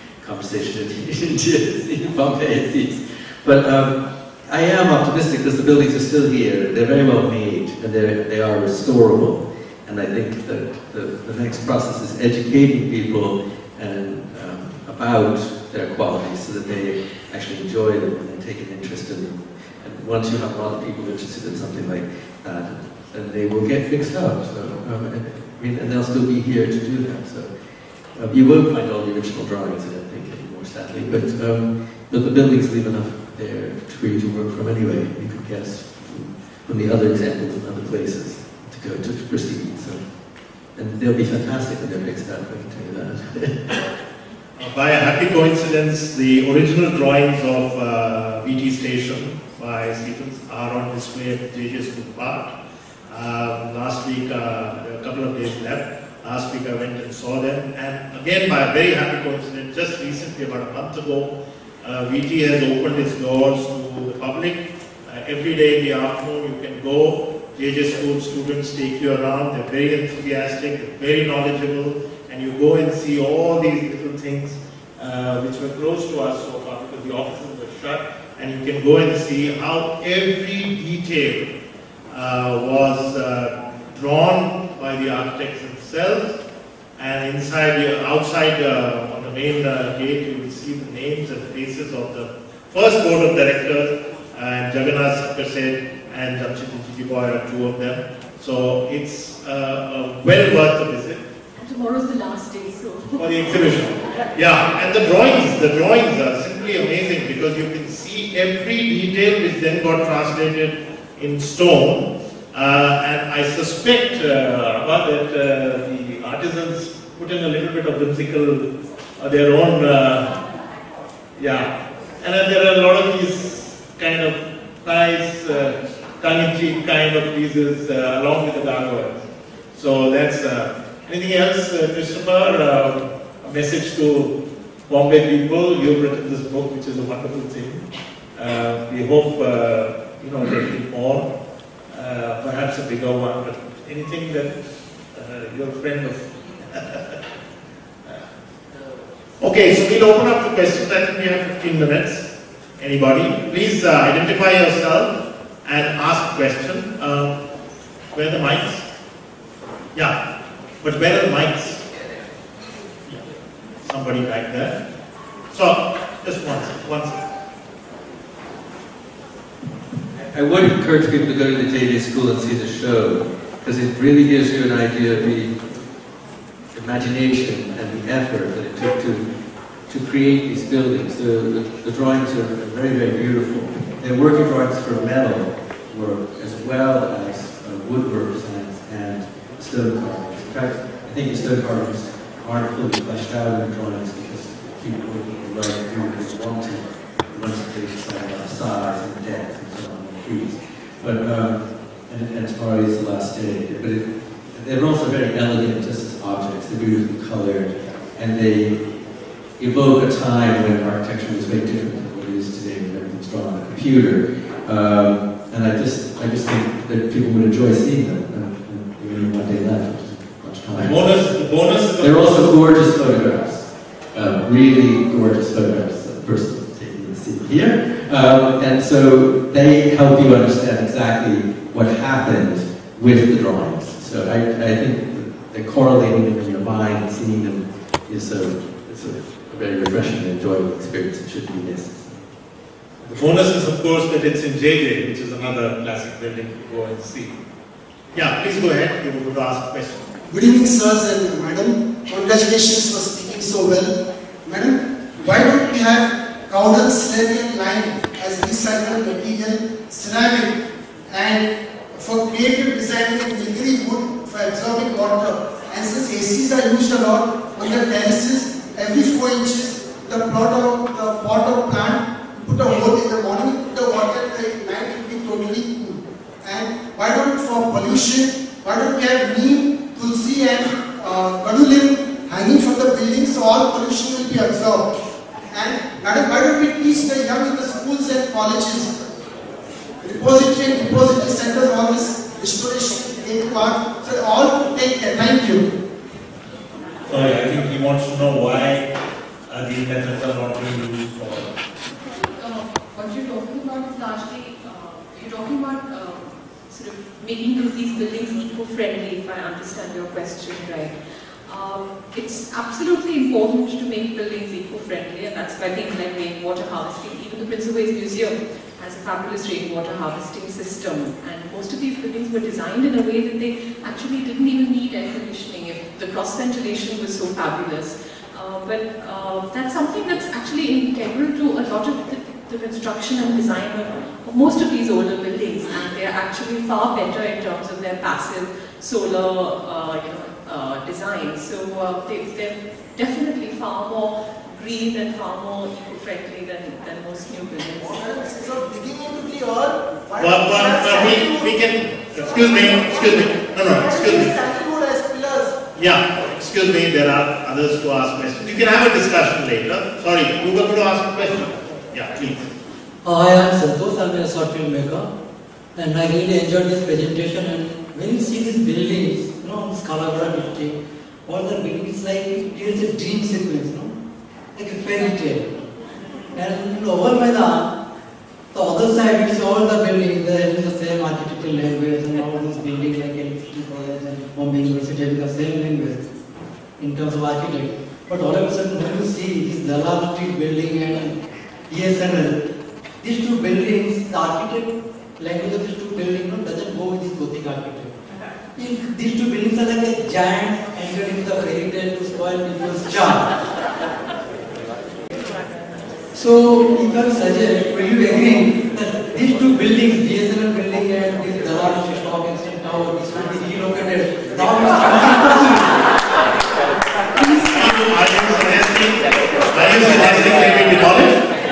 conversation in India, in Bombay it seems. But um, I am optimistic because the buildings are still here. They're very well made and they're, restorable. And I think that the, the next process is educating people and um, about their qualities so that they actually enjoy them and they take an interest in them. And once you have a lot of people interested in something like that, then they will get fixed up. So, um, and, I mean, and they'll still be here to do that. So um, you won't find all the original drawings, I don't think, anymore, sadly. But, um, but the buildings leave enough there for you to work from anyway. You could guess from, the other examples in other places to go to proceed. So. And they'll be fantastic when they're fixed up, I can tell you that. Uh, by a happy coincidence, the original drawings of uh, VT Station by Stevens are on display at JJ School Park. Uh, last week, uh, a couple of days left. Last week I went and saw them, and again by a very happy coincidence, just recently, about a month ago, uh, VT has opened its doors to the public. Uh, every day in the afternoon, you can go. JJ School students take you around. They're very enthusiastic, very knowledgeable, and you go and see all these little things uh, which were closed to us so far because the offices were shut, and you can go and see how every detail uh, was uh, drawn by the architects themselves. And inside, the outside uh, main gate, you will see the names and faces of the first board of directors, and Jagannath Shankarshet and Jamsetjee Jejeebhoy are two of them. So it's uh, well worth a visit And tomorrow's the last day, so. for the exhibition. Yeah, and the drawings, the drawings are simply amazing because you can see every detail which then got translated in stone. Uh, and I suspect uh, that uh, the artisans put in a little bit of whimsical, their own, uh, yeah. And then there are a lot of these kind of nice, uh, tongue-in-cheek kind of pieces uh, along with the gargoyles. So that's uh, anything else, uh, Christopher? Uh, a message to Bombay people. You've written this book, which is a wonderful thing. Uh, we hope uh, you know there will be more, uh, perhaps a bigger one. But anything that uh, your friend of. okay, so we'll open up to questions. I think we have 15 minutes. Anybody, please uh, identify yourself and ask question. Um, where are the mics? Yeah, but where are the mics? Yeah. Somebody back there. So, just one second. I would encourage people to go to the JJ School and see the show, because it really gives you an idea of the imagination and the effort that it took to, to create these buildings. The, the, the drawings are very, very beautiful. They're working drawings for metal work as well as uh, woodwork designs and stone carvings. In fact, I think the stone carvings aren't fully fleshed out in the drawings because people wouldn't like to do this wanting once they decide on size and depth and so on and the trees. But um, and, and tomorrow is the last day. But it, they're also very elegant just as objects. They're beautifully colored, and they evoke a time when architecture was very different than what it is today, when everything's drawn on a computer. Um, and I just, I just think that people would enjoy seeing them. And, and we only one day left, much The time. bonus, the bonus They're also gorgeous photographs, uh, really gorgeous photographs. The person taking the seat here, um, and so they help you understand exactly what happened with the drawings. So I, I think that correlating them in your mind and seeing them is a, it's a, very refreshing and enjoyable experience. It should be missed. The bonus is, of course, that it's in JJ, which is another classic building to go and see. Yeah, please go ahead. You would ask a question. Good evening, sirs and madam. Congratulations for speaking so well. Madam, why don't we have Cowden Slavonian line as recycled material, ceramic, and for creative design with hickory wood for absorbing water. And since ACs are used a lot on the terraces, every four inches, the plot of the pot of plant, put a hole in the morning, the water, at night will be totally cool. And why don't for pollution, why don't we have neem, tulsi and uh, gadulim hanging from the building so all pollution will be absorbed. And why don't we teach the young in the schools and colleges, repository and depository centers, all this restoration, creative art, so all take care. Thank you. Sorry, I think he wants to know why uh, these methods are not being used for. Uh, what you're talking about is largely, uh, you're talking about uh, sort of making these buildings eco-friendly, if I understand your question right. Um, it's absolutely important to make buildings eco-friendly, and that's by things like rainwater harvesting. Even the Prince of Wales Museum has a fabulous rainwater harvesting system, and most of these buildings were designed in a way that they actually didn't even need air conditioning if the cross ventilation was so fabulous. Uh, but uh, that's something that's actually integral to a lot of the, the construction and design of, most of these older buildings, and they're actually far better in terms of their passive solar, uh, you know, uh, design. So uh, they, they're definitely far more green and far more eco-friendly than, than most new buildings. So digging into the earth, why Well, don't well, we, we can, excuse me, excuse me, no, no, excuse me. Sandalwood as pillars. Yeah, excuse me, there are others to ask questions. You can have a discussion later. Sorry, you were going to ask a question? Yeah, please. Uh, I am Santosh, I am a short filmmaker and I really enjoyed this presentation and when you see these buildings, you know, this Kala Ghoda district, all the buildings like it is a dream sequence, you know, like a fairy tale. And Oval Maidan, the other side is all the buildings, they have the same architectural language and all these buildings like University College and Bombay University have the same language in terms of architecture. But all of a sudden when you see this Dalal Street building and BSNL, these two buildings, the architect language of these two buildings doesn't go with this Gothic architecture. In- These two buildings are like a giant entered into the fairy tale to spoil people's charm. So, if I suggest, will you agree that these two buildings, BSNL building and this Dalal Stock Exchange Tower, this will be relocated? Now, Are you suggesting, are you suggesting they be demolished?